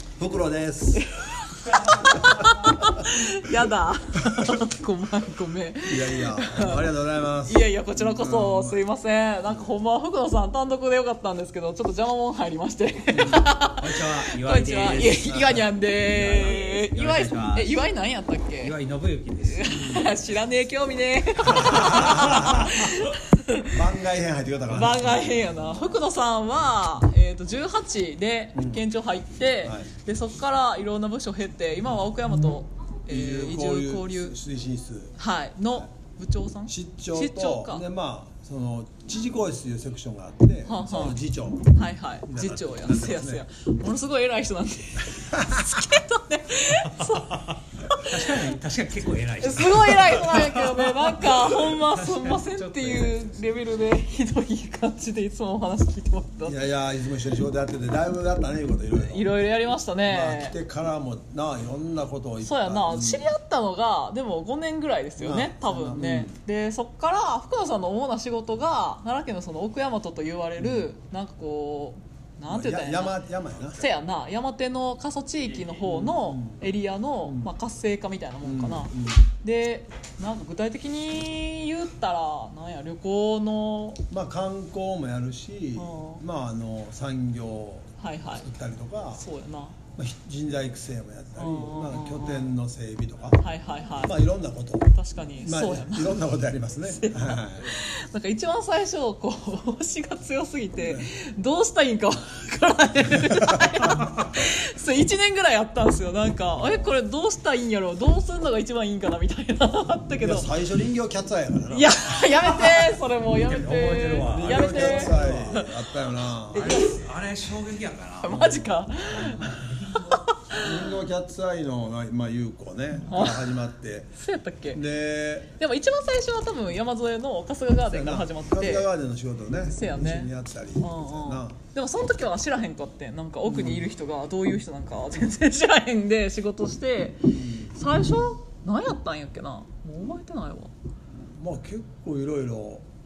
袋ですやだごめんごめんいやいやありがとうございますいやいやこちらこそすいませんなんかほんまは福野さん単独でよかったんですけどちょっと邪魔もん入りましてこんにちは こんにちはいやいわにゃんでーすよ岩ろ井しくお願いしますえ岩井なんやったっけ岩井信之です 知らねえ興味ねえ番外編入ってくれたから番外編やな福野さんは、えー、と18で県庁入って、はいでそこからいろんな部署経て今は奥山と、えー移住交流推進室はいの部長さん室長と室長かでまあその知事公室というセクションがあってはあはあその次長はいはいな次長やなってますせねやせやものすごい偉い人なんですけどねそう確かに結構偉い人すごい偉い人なんやけどねなんかほんますんませんっていうレベルでひどい感じでいつもお話聞いてもらっいたやいやいつも一緒に仕事やっててだいぶだったねいうこといろいろいろいろやりましたまあ来ね、てからもないろんなことをいっぱいそうやな知うんり合ったのがでも5年ぐらいですよねま多あ分ね、でそっから福野さんの主な仕事が奈良県のその奥大和と言われるなんかこうなんて言ったらいいんやな山山やなせやな山手の過疎地域の方のエリアの、まあ、活性化みたいなもんかな、うんでなんか具体的に言ったらなんや旅行のまあ観光もやるしうんまああの産業はいはい作ったりとかそうやなはまあ、人材育成もやったり、うんうんうんうんまあ、拠点の整備とか、いはいはい、まあ、いろんなこと、確かに、まあ、そうやないろんなことやり ますね。はなんか一番最初こう推しが強すぎてどうしたらいいんか分からへんそれ1年ぐらいやったんですよなんかえこれどうしたらいいんやろどうするのが一番いいんかなみたいなあったい、けいやど最初林業キャッツアイやからな。いややめてそれもうやめて覚えてるわやめ林業キャッてツアイあったよな。あれあれ衝撃やからマジか林業キャッツアイの、まあ、有効ね、から始まって。そうやったっけで。でも一番最初は多分山添の春日ガーデンから始まってカズガーデンの仕事をね。せやね一緒にやったり。うんうんなでもその時は知らへんかってんなんか奥にいる人がどういう人なんか全然知らへんで仕事して最初何やったんやっけなもう覚えてないわまあ、結構いろいろ。